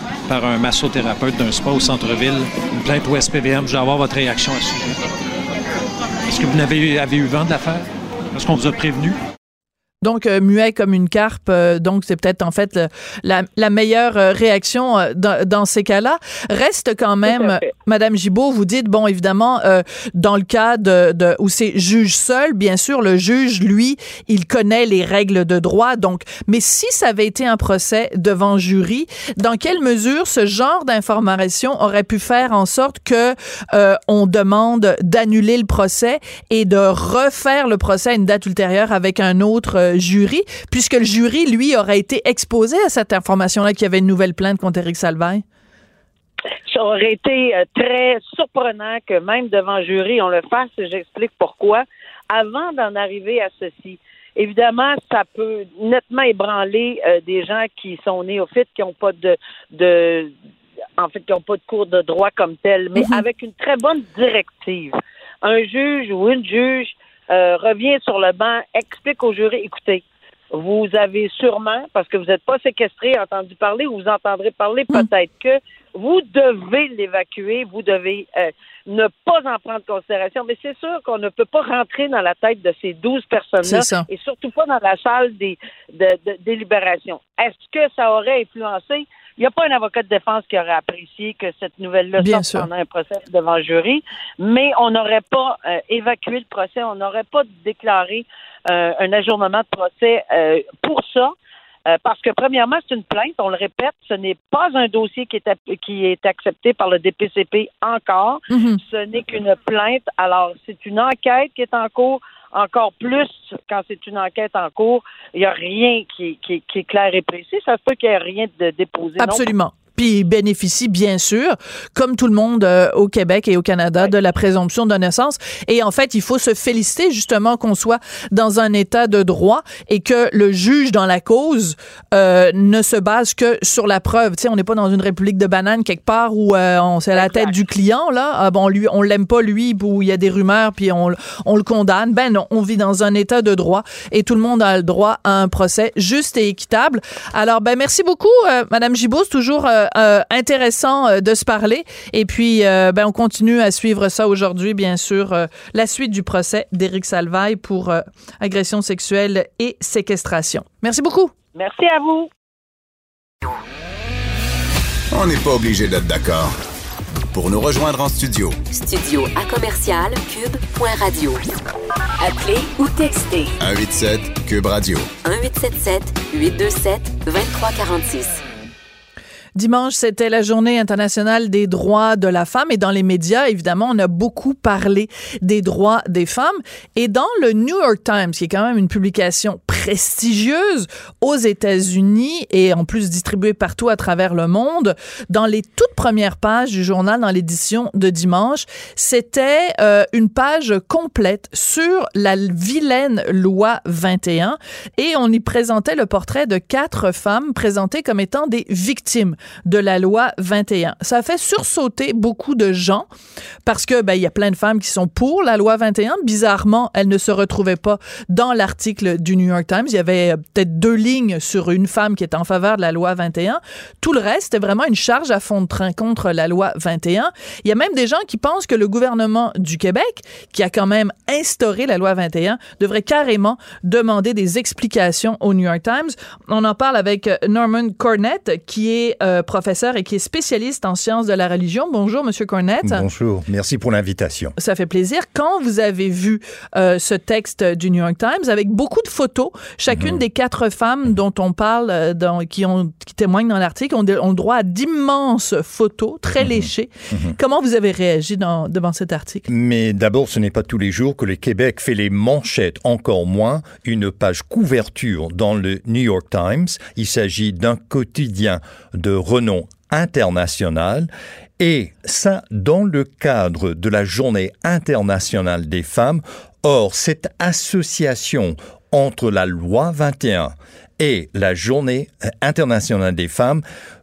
par un massothérapeute d'un spa au centre-ville, une plainte au SPVM. Je vais avoir votre réaction à ce sujet. Est-ce que vous avez, eu vent de l'affaire? Est-ce qu'on vous a prévenu? Donc, euh, muet comme une carpe, euh, donc c'est peut-être en fait la, la, meilleure euh, réaction dans, dans, ces cas-là. Reste quand même, Madame Gibault, vous dites, bon, évidemment, dans le cas de, de où c'est juge seul, bien sûr, le juge, lui, il connaît les règles de droit. Donc, mais si ça avait été un procès devant jury, dans quelle mesure ce genre d'information aurait pu faire en sorte que on demande d'annuler le procès et de refaire le procès à une date ultérieure avec un autre jury, puisque le jury, lui, aurait été exposé à cette information-là qu'il y avait une nouvelle plainte contre Éric Salvaille? Ça aurait été euh, très surprenant que même devant jury, on le fasse. J'explique pourquoi. Avant d'en arriver à ceci, évidemment, ça peut nettement ébranler euh, des gens qui sont néophytes, qui n'ont pas de, de en fait, qui n'ont pas de cours de droit comme tel, mais mm-hmm. avec une très bonne directive. Un juge ou une juge euh, revient sur le banc, explique au jury, écoutez, vous avez sûrement, parce que vous n'êtes pas séquestré, entendu parler, ou vous entendrez parler Hmm. peut-être que vous devez l'évacuer, vous devez euh, ne pas en prendre considération. Mais c'est sûr qu'on ne peut pas rentrer dans la tête de ces 12 C'est personnes-là et surtout pas dans la salle des de, de- délibération. Est-ce que ça aurait influencé? Il n'y a pas un avocat de défense qui aurait apprécié que cette nouvelle-là sorte pendant un procès devant le jury, mais on n'aurait pas euh, évacué le procès, on n'aurait pas déclaré euh, un ajournement de procès euh, pour ça. Euh, parce que premièrement, c'est une plainte, on le répète, ce n'est pas un dossier qui est, qui est accepté par le DPCP encore. Mhm. Ce n'est qu'une plainte. Alors, c'est une enquête qui est en cours. Encore plus quand c'est une enquête en cours, il n'y a rien qui, qui- est clair et précis. Ça se peut qu'il n'y ait rien de déposé. Absolument. Puis il bénéficie bien sûr, comme tout le monde euh, au Québec et au Canada, de la présomption d'innocence. Et en fait, il faut se féliciter justement qu'on soit dans un état de droit et que le juge dans la cause euh, ne se base que sur la preuve. Tu sais, on n'est pas dans une république de bananes quelque part où euh, on c'est à la tête du client là. Ah, bon, lui, on l'aime pas lui, où il y a des rumeurs puis on, on le condamne. Ben non, on vit dans un état de droit et tout le monde a le droit à un procès juste et équitable. Alors, ben merci beaucoup, euh, Madame Gibault, toujours euh, intéressant euh, de se parler. Et puis, euh, ben on continue à suivre ça aujourd'hui, bien sûr, euh, la suite du procès d'Éric Salvaille pour euh, agression sexuelle et séquestration. Merci beaucoup. Merci à vous. On n'est pas obligé d'être d'accord. Pour nous rejoindre en studio, Studio à commercial cube.radio. Appelez ou textez 187 Cube Radio. 1877 827 2346. Dimanche, c'était la journée internationale des droits de la femme. Et dans les médias, évidemment, on a beaucoup parlé des droits des femmes. Et dans le New York Times, qui est quand même une publication prestigieuse aux États-Unis et en plus distribuée partout à travers le monde, dans les toutes premières pages du journal, dans l'édition de dimanche, c'était euh, une page complète sur la vilaine loi 21 et on y présentait le portrait de quatre femmes présentées comme étant des victimes de la loi 21. Ça a fait sursauter beaucoup de gens parce que ben il y a plein de femmes qui sont pour la loi 21. Bizarrement, elles ne se retrouvaient pas dans l'article du New York Times. Il y avait peut-être deux lignes sur une femme qui était en faveur de la loi 21. Tout le reste, c'était vraiment une charge à fond de train contre la loi 21. Il y a même des gens qui pensent que le gouvernement du Québec, qui a quand même instauré la loi 21, devrait carrément demander des explications au New York Times. On en parle avec Norman Cornett, qui est euh, professeur et qui est spécialiste en sciences de la religion. Bonjour, Monsieur Cornett. Bonjour, merci pour l'invitation. Ça fait plaisir. Quand vous avez vu euh, ce texte du New York Times avec beaucoup de photos, chacune des quatre femmes dont on parle, euh, dans- qui, ont, qui témoignent dans l'article, ont, ont droit à d'immenses photos très léchées. Comment vous avez réagi dans- devant cet article? Mais d'abord, ce n'est pas tous les jours que le Québec fait les manchettes, encore moins une page couverture dans le New York Times. Il s'agit d'un quotidien de renom international et ça dans le cadre de la journée internationale des femmes. Or, cette association entre la loi 21 et la journée internationale des femmes